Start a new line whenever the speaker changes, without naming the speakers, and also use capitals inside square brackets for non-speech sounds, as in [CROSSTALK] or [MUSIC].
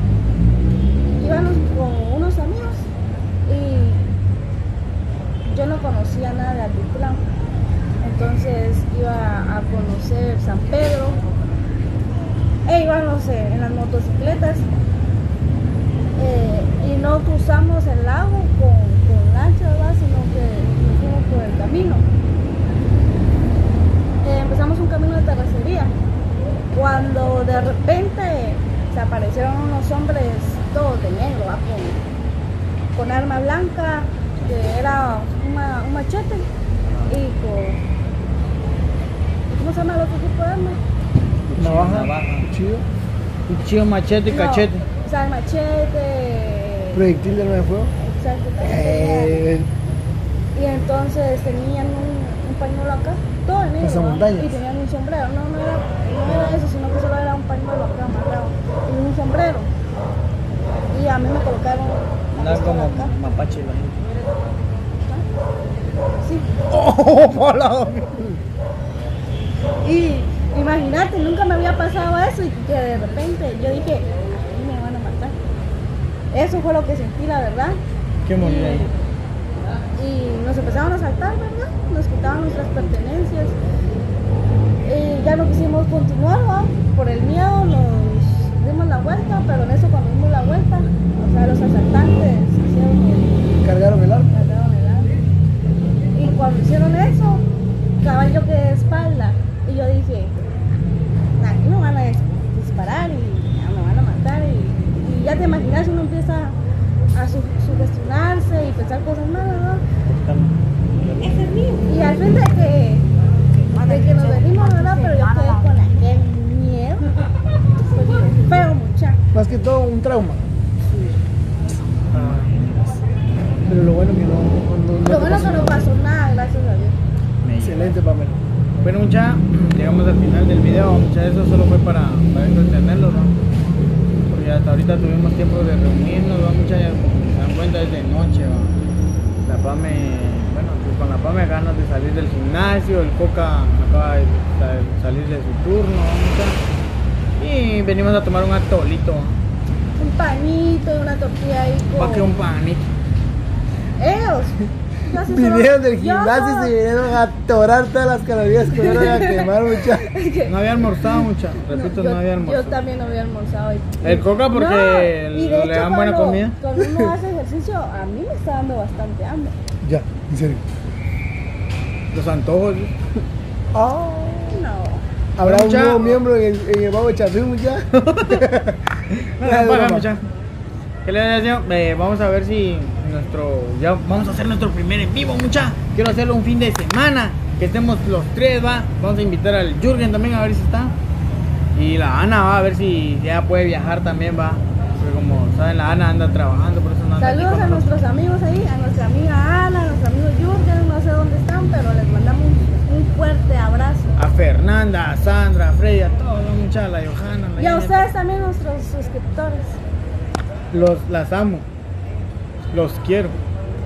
íbamos con unos amigos y yo no conocía nada de Altiplán. Entonces iba a conocer San Pedro. E íbamos eh, en las motocicletas. eh, y no cruzamos el lago con, con lancha, ¿verdad? sino que nos fuimos por el camino. Eh, empezamos un camino de terracería. Cuando de repente se aparecieron unos hombres todos de negro, con, con arma blanca, que era una- un machete, y con. ¿Cómo se llama el otro tipo de arma?
Navaja,
Navaja.
Cuchillo,
Cuchillo, machete,
No,
cachete.
O sea, el machete.
proyectil de arma de fuego.
Exacto.
Eh.
Y entonces tenían un, un pañuelo acá, todo en negro. ¿va?
Pasamontañas.
Y tenían un sombrero. No, no era, no era eso, sino que solo era un pañuelo acá amarrado. Y un sombrero. Y a mí me colocaron.
Andaba como
acá.
mapache la gente.
Sí. [LAUGHS]
¡Oh, hola!
Y imagínate, nunca me había pasado eso y que de repente yo dije, aquí me van a matar. Eso fue lo que sentí, la verdad.
¿Qué ahí?
Y nos empezaron a saltar, ¿verdad? Nos quitaban nuestras pertenencias. Y ya no quisimos continuar. Por el miedo nos dimos la vuelta, pero en eso cuando dimos la vuelta, o sea, los asaltantes hicieron
cargaron el arma.
cargaron el arma. Y cuando hicieron eso, cabal yo quedé de espalda. Y yo dije, aquí me van a dis- disparar y ya me van a matar. Te imaginas, uno empieza a su- sugestionarse y pensar cosas malas, ¿no? Y al fin de que, de que nos venimos, ¿verdad? Pero yo quedé con aquel miedo. Feo, muchacho.
Más que todo un trauma. Pero lo bueno que no, no, no
Lo bueno que no pasó nada, gracias a Dios.
Excelente, Pamela.
Bueno, mucha, llegamos al final del video. Mucha, eso solo fue para, para entretenerlos, ¿no? Porque hasta ahorita tuvimos tiempo de reunirnos, ¿no? Mucha, ya se dan cuenta es de noche, ¿va? La PAME, bueno, pues con la PAME ganas de salir del gimnasio, el Coca acaba de sa- salir de su turno, ¿va? Y venimos a tomar un atolito,
Un panito y una tortilla ahí con...
¿para que un panito?
Ellos yo
Vinieron del
yo
gimnasio y se vinieron a atorar todas las calorías que iban a [LAUGHS] quemar, muchachos. [LAUGHS]
No había almorzado mucha, repito, no,
yo,
había
yo
almorzado.
también no había almorzado. y-
El coca porque
No, y de
le
hecho,
dan buena
cuando-
comida.
Cuando uno [LAUGHS] hace ejercicio, a mí me está dando bastante hambre.
Ya, en serio.
Los antojos.
Ah,
No.
Habrá un nuevo miembro en el, en el Babo muchachos.
No, mucha. ¿Qué le decía? Eh, vamos a ver si nuestro. Ya vamos a hacer nuestro primer en vivo, mucha. Quiero hacerlo un fin de semana. Que estemos los tres, va. Vamos a invitar al Jürgen también a ver si está. Y la Ana va a ver si ya puede viajar también, va. Porque como saben, la Ana anda trabajando, por eso no anda
Saludos a nuestros amigos ahí, a nuestra amiga Ana, a nuestro amigo Jürgen, no sé dónde están, pero les mandamos un, fuerte abrazo.
A Fernanda, a Sandra, a Freddy, a todos, mucha, a la Johanna. la
Y a
Inés.
ustedes también, nuestros suscriptores.
Los, las amo. Los quiero.